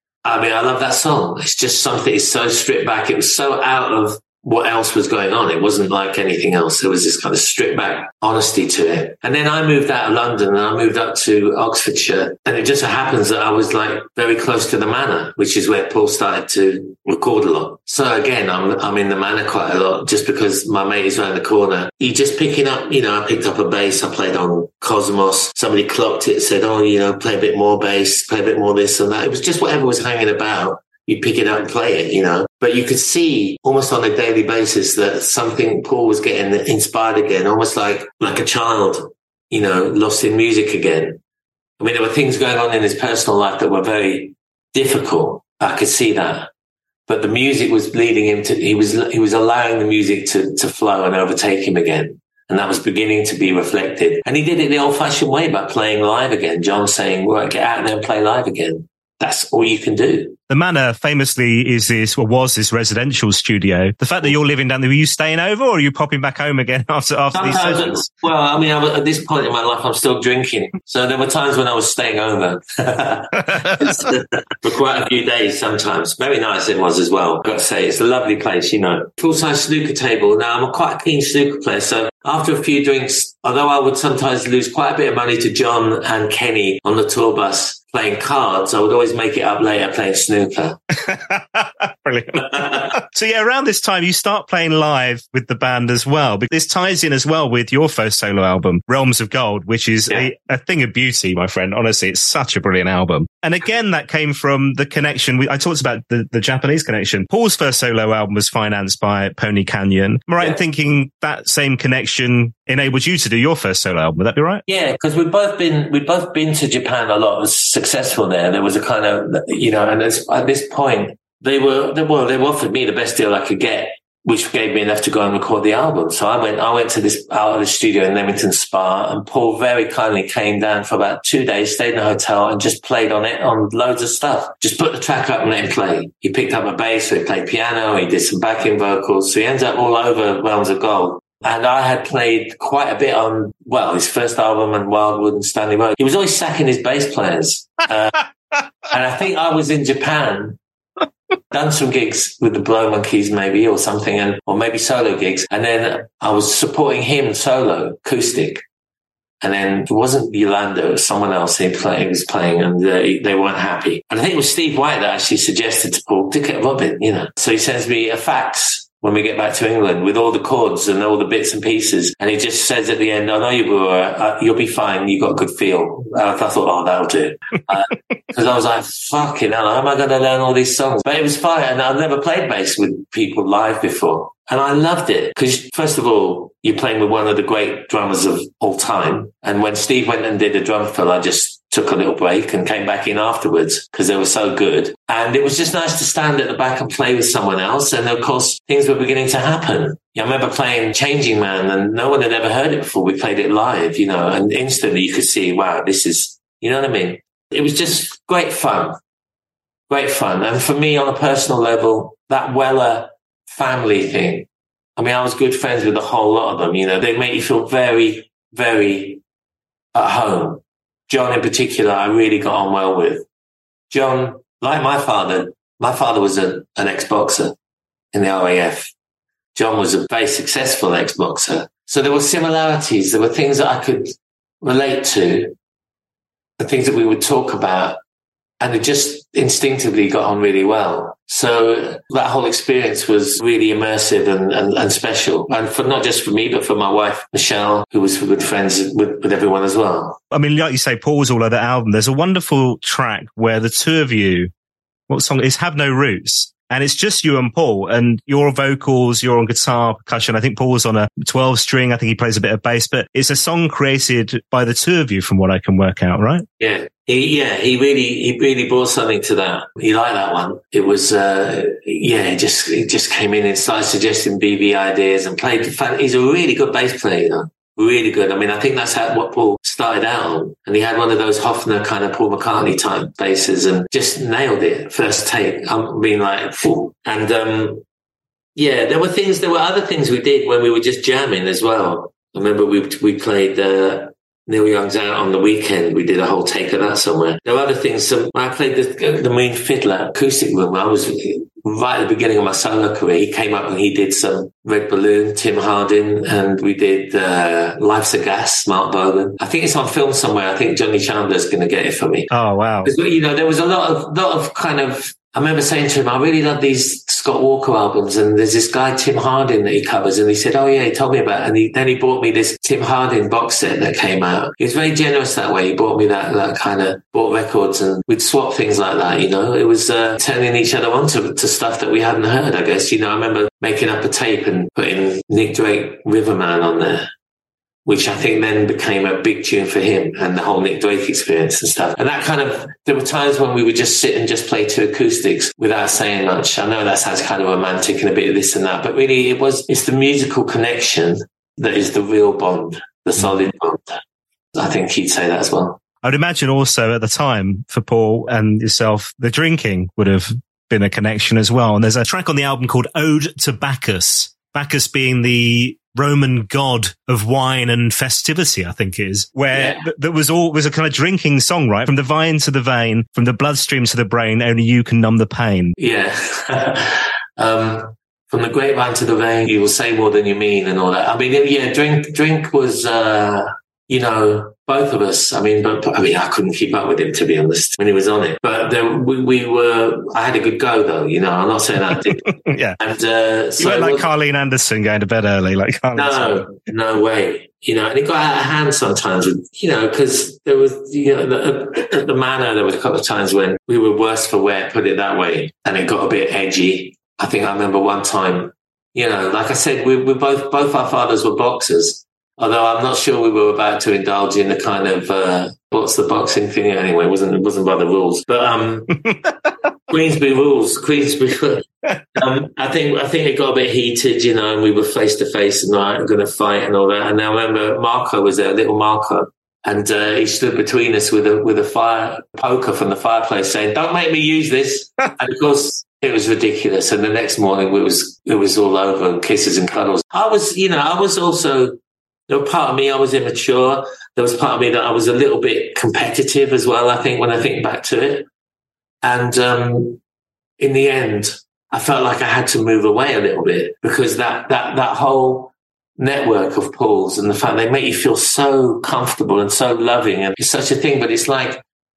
I mean, I love that song. It's just something. It's so stripped back. It was so out of what else was going on. It wasn't like anything else. There was this kind of stripped back honesty to it. And then I moved out of London and I moved up to Oxfordshire. And it just so happens that I was like very close to the manor, which is where Paul started to record a lot. So again, I'm, I'm in the manor quite a lot just because my mate is around the corner. You just picking up, you know, I picked up a bass. I played on Kosmos. Somebody clocked it, said, Oh, you know, play a bit more bass, play a bit more this and that. It was just whatever was hanging about you pick it up and play it, you know. But you could see almost on a daily basis that something Paul was getting inspired again, almost like like a child, you know, lost in music again. I mean, there were things going on in his personal life that were very difficult. I could see that. But the music was leading him to he was he was allowing the music to to flow and overtake him again. And that was beginning to be reflected. And he did it the old fashioned way by playing live again. John saying, well, get out there and play live again. That's all you can do. The manor famously is this, or was this residential studio. The fact that you're living down there, were you staying over or are you popping back home again after, after these sessions? Well, I mean, I at this point in my life, I'm still drinking. So there were times when I was staying over for quite a few days sometimes. Very nice it was as well. I've got to say, it's a lovely place, you know. Full size snooker table. Now, I'm a quite a keen snooker player. So after a few drinks, although I would sometimes lose quite a bit of money to John and Kenny on the tour bus playing cards, I would always make it up later playing snooker. Brilliant. so yeah, around this time you start playing live with the band as well. But this ties in as well with your first solo album, Realms of Gold, which is yeah. a, a, thing of beauty, my friend. Honestly, it's such a brilliant album. And again, that came from the connection. We, I talked about the, the Japanese connection. Paul's first solo album was financed by Pony Canyon. Am I right yeah. in thinking that same connection enabled you to do your first solo album? Would that be right? Yeah, because we've both been we've both been to Japan a lot Was successful there. There was a kind of, you know, and at this point, they were, they, well, they offered me the best deal I could get, which gave me enough to go and record the album. So I went, I went to this out of the studio in Leamington Spa and Paul very kindly came down for about two days, stayed in a hotel and just played on it on loads of stuff. Just put the track up and let him play. He picked up a bass, so he played piano, he did some backing vocals. So he ends up all over Realms of Gold. And I had played quite a bit on, well, his first album and Wildwood and Stanley Road. He was always sacking his bass players. Uh, and I think I was in Japan, done some gigs with the Blow Monkeys maybe or something, and, or maybe solo gigs. And then I was supporting him solo, acoustic. And then it wasn't Yolanda, it was someone else he, play, he was playing and uh, they weren't happy. And I think it was Steve White that actually suggested to Paul, Dick it Robin, you know. So he sends me a fax when we get back to England with all the chords and all the bits and pieces. And he just says at the end, I know you will, uh, you'll be fine. You got a good feel. I thought, oh, that'll do. Because uh, I was like, fucking hell, how am I going to learn all these songs? But it was fine. And I've never played bass with people live before. And I loved it because first of all, you're playing with one of the great drummers of all time. And when Steve went and did a drum fill, I just took a little break and came back in afterwards because they were so good. And it was just nice to stand at the back and play with someone else. And of course, things were beginning to happen. I remember playing Changing Man and no one had ever heard it before. We played it live, you know, and instantly you could see, wow, this is, you know what I mean? It was just great fun. Great fun. And for me, on a personal level, that Weller family thing. I mean, I was good friends with a whole lot of them, you know, they make you feel very, very at home John in particular, I really got on well with. John, like my father, my father was a, an ex-boxer in the RAF. John was a very successful ex-boxer. So there were similarities. There were things that I could relate to, the things that we would talk about and it just instinctively got on really well. So that whole experience was really immersive and, and, and, special. And for not just for me, but for my wife, Michelle, who was good friends with, with everyone as well. I mean, like you say, Paul's all over the album. There's a wonderful track where the two of you, what song is Have No Roots? and it's just you and Paul and your vocals, you're on guitar, percussion. I think Paul's on a 12 string. I think he plays a bit of bass, but it's a song created by the two of you from what I can work out, right? Yeah. He, yeah, he really, he really brought something to that. He liked that one. It was, uh, yeah, it just, it just came in and started suggesting BB ideas and played. He's a really good bass player, you know? really good. I mean, I think that's how what Paul started out on. And he had one of those Hofner kind of Paul McCartney type basses and just nailed it first take. I'm being like, Phew. and, um, yeah, there were things, there were other things we did when we were just jamming as well. I remember we, we played, uh, Neil Young's out on the weekend. We did a whole take of that somewhere. There were other things. Some, I played the, the Mean Fiddler acoustic room. I was right at the beginning of my solo career, he came up and he did some Red Balloon, Tim Hardin, and we did uh, Life's a Gas, Marc Bolan. I think it's on film somewhere. I think Johnny Chandler's going to get it for me. Oh wow! You know, there was a lot of lot of kind of I remember saying to him, I really love these Scott Walker albums. And there's this guy, Tim Hardin, that he covers. And he said, Oh, yeah, he told me about it. And he, then he bought me this Tim Hardin box set that came out. He was very generous that way. He bought me that, that kind of bought records and we'd swap things like that. You know, it was uh, turning each other on to, to stuff that we hadn't heard, I guess. You know, I remember making up a tape and putting Nick Drake Riverman on there which I think then became a big tune for him and the whole Nick Drake experience and stuff. And that kind of, there were times when we would just sit and just play two acoustics without saying much. I know that sounds kind of romantic and a bit of this and that, but really it was, it's the musical connection that is the real bond, the solid bond. I think he'd say that as well. I'd imagine also at the time for Paul and yourself, the drinking would have been a connection as well. And there's a track on the album called Ode to Bacchus. Bacchus being the Roman god of wine and festivity, I think is where yeah. th- that was all was a kind of drinking song, right? From the vine to the vein, from the bloodstream to the brain, only you can numb the pain. Yeah. um, from the grapevine to the vein, you will say more than you mean and all that. I mean, yeah, drink, drink was, uh, you know, both of us. I mean, but, I mean, I couldn't keep up with him to be honest when he was on it. But there, we, we were. I had a good go though. You know, I'm not saying I did. yeah. And uh, so you weren't like was, Carleen Anderson going to bed early, like Carleen. no, no way. You know, and it got out of hand sometimes. You know, because there was, you know, the, at the manor there was a couple of times when we were worse for wear, put it that way, and it got a bit edgy. I think I remember one time. You know, like I said, we, we both both our fathers were boxers. Although I'm not sure we were about to indulge in the kind of uh, what's the boxing thing anyway. It wasn't it wasn't by the rules, but um, Queensberry rules. Queensberry. um, I think I think it got a bit heated, you know, and we were face to face and like going to fight and all that. And I remember Marco was there, little Marco, and uh, he stood between us with a with a fire poker from the fireplace, saying, "Don't make me use this." and of course. It was ridiculous, and the next morning it was it was all over and kisses and cuddles. I was, you know, I was also there was part of me I was immature. There was part of me that I was a little bit competitive as well. I think when I think back to it, and um, in the end, I felt like I had to move away a little bit because that that that whole network of pools and the fact they make you feel so comfortable and so loving and it's such a thing. But it's like,